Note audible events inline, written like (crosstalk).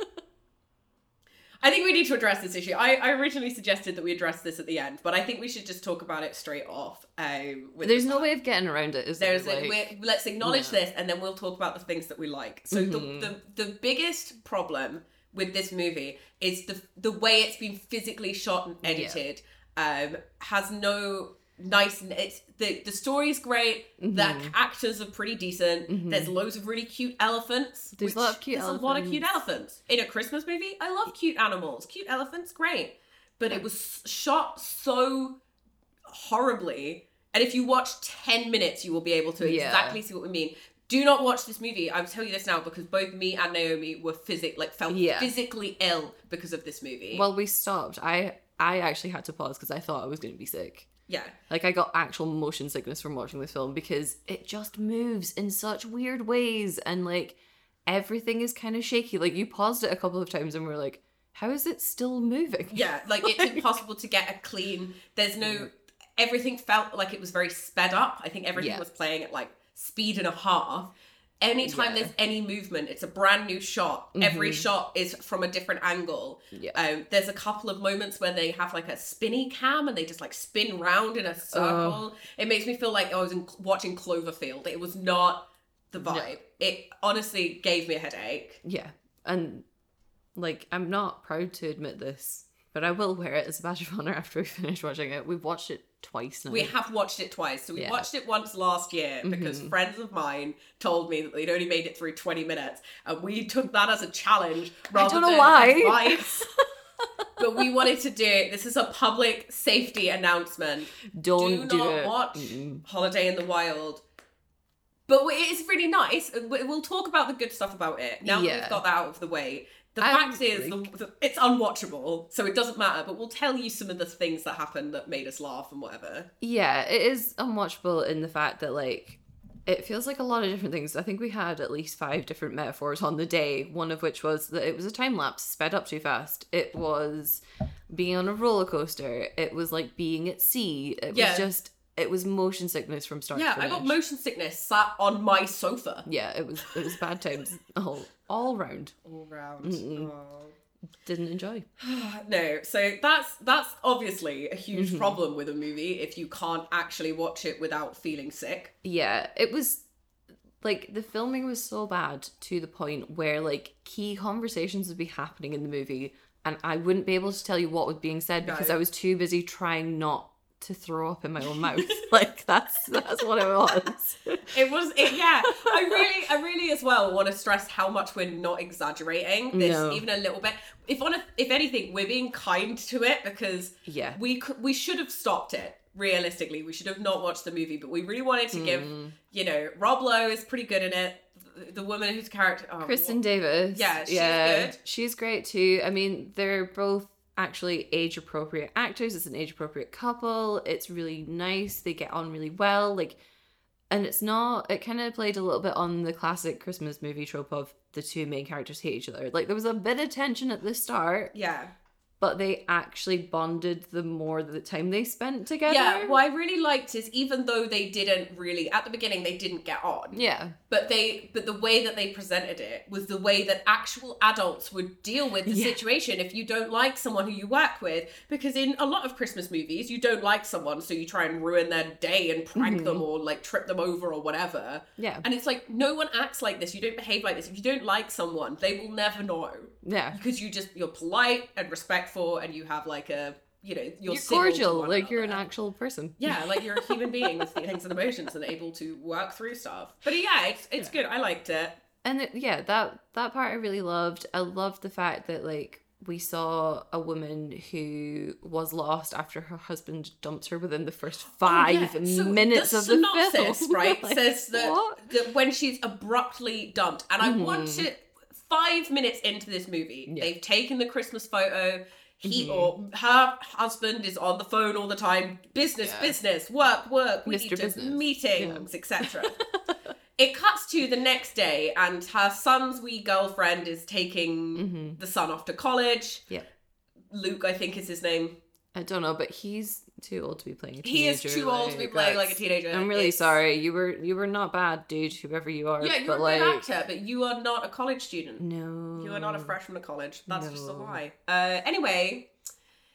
I think we need to address this issue. I, I originally suggested that we address this at the end, but I think we should just talk about it straight off. Um, with There's the no plot. way of getting around it, is there? There's a, Like- we're, let's acknowledge no. this, and then we'll talk about the things that we like. So the, Mhm. the the biggest problem with this movie is the the way it's been physically shot and Yeah. edited. Um, has no nice. It's the the story's great. Mhm. The actors are pretty decent. Mhm. There's loads of really cute elephants. There's a lot of cute There's a lot of cute elephants in a Christmas movie. I love cute animals. Cute elephants, great. But it was shot so horribly, and if you watch ten minutes, you will be able to Yeah. exactly see what we mean. Do not watch this movie. I'll tell you this now because both me and Naomi were physic like felt Yeah. physically ill because of this movie. Well, we stopped. I I actually had to pause because I thought I was going to be sick. yeah, Like I got actual motion sickness from watching this film because it just moves in such weird ways and like everything is kind of shaky. Like you paused it a couple of times and we are like, how is it still moving? (laughs) yeah, like it's impossible to get a clean. There's no everything felt like it was very sped up. I think everything Yeah. was playing at like speed and a half. Anytime Yeah. there's any movement, it's a brand new shot. Every Mhm. shot is from a different angle. Yeah. Um, there's a couple of moments where they have like a spinny cam and they just like spin round in a circle. It makes me feel like I was in, watching Cloverfield. It was not the No. vibe. It honestly gave me a headache. Yeah. And like I'm not proud to admit this, but I will wear it as a badge of honor (laughs) after we finish watching it. We've watched it twice now. We have watched it twice. So we Yeah. watched it once last year because Mhm. friends of mine told me that they'd only made it through 20 minutes and we took that as a challenge rather don't know than why. (laughs) advice. but we wanted to do this is a public safety announcement do Don't do, not it. watch Mm-mm. Holiday in the Wild. But it is really nice. We- We'll talk about the good stuff about it now that Yeah. we've got that out of the way. The I fact is, the, like- the- it's unwatchable, so it doesn't matter. But we'll tell you some of the things that happened that made us laugh and whatever. Yeah, it is unwatchable in the fact that like it feels like a lot of different things. I think we had at least five different metaphors on the day, one of which was that it was a time lapse sped up too fast. It was being on a roller coaster. It was like being at sea. It Yeah. was just it was motion sickness from start yeah, to I finish. got motion sickness sat on my sofa. yeah, it was it was bad times all all round. All round. Oh. Mm-mm. Didn't enjoy. (sighs) no, so that's that's obviously a huge Mhm. problem with a movie if you can't actually watch it without feeling sick. Yeah, it was like the filming was so bad to the point where like key conversations would be happening in the movie and I wouldn't be able to tell you what was being said because Right. I was too busy trying not to throw up in my own mouth. (laughs) like that's that's what it was. It was, it, yeah. I really, I really as well want to stress how much we're not exaggerating this No. even a little bit. If on, a, if anything, we're being kind to it because Yeah. we could, we should have stopped it. Realistically, we should have not watched the movie, but we really wanted to give, Mm. you know, Rob Lowe is pretty good in it. The, the woman whose character, oh, Kristen Davis. Yeah, she's good. She's great too. I mean, they're both actually age appropriate actors. It's an age appropriate couple. It's really nice. They get on really well. Like, and it's not, it kind of played a little bit on the classic Christmas movie trope of the two main characters hate each other. Like, there was a bit of tension at the start, yeah, but they actually bonded the more the time they spent together. yeah. What I really liked is even though they didn't really at the beginning, they didn't get on. Yeah. but they but the way that they presented it was the way that actual adults would deal with the Yeah. situation if you don't like someone who you work with because in a lot of christmas movies you don't like someone so you try and ruin their day and prank Mm-hmm. them or like trip them over or whatever Yeah. and it's like no one acts like this you don't behave like this if you don't like someone they will never know Yeah. because you just you're polite and respectful and you have like a you know you're, You're civil to cordial. one Like, you're an another. actual person. Yeah, like you're a human being with feelings and emotions and able to work through stuff. But yeah, it's it's good. I liked it. and it, yeah that that part i really loved i loved the fact that like we saw a woman who was lost after her husband dumped her within the first Five five minutes of the (laughs) synopsis, film. right? Like, says that, what? that when she's abruptly dumped, and I want Mhm. to. Five minutes into this movie, Yeah. they've taken the Christmas photo. He Mhm. or her husband is on the phone all the time. Business, Yeah. business, work, work. We Mr. need to- Business. meetings, (laughs) etc. it cuts to the next day, and her son's wee girlfriend is taking hmm the son off to college. Yep. Luke, I think is his name. I don't know, but he's too old to be playing. A He is teenager, too old to be like, playing like a that's- teenager. I'm really It's- sorry. You were you were not bad, dude. Whoever you are, Yeah, you're but a like, good actor, but you are not a college student. No, You are not a freshman at college. That's just a Mm. No. lie. Uh, anyway,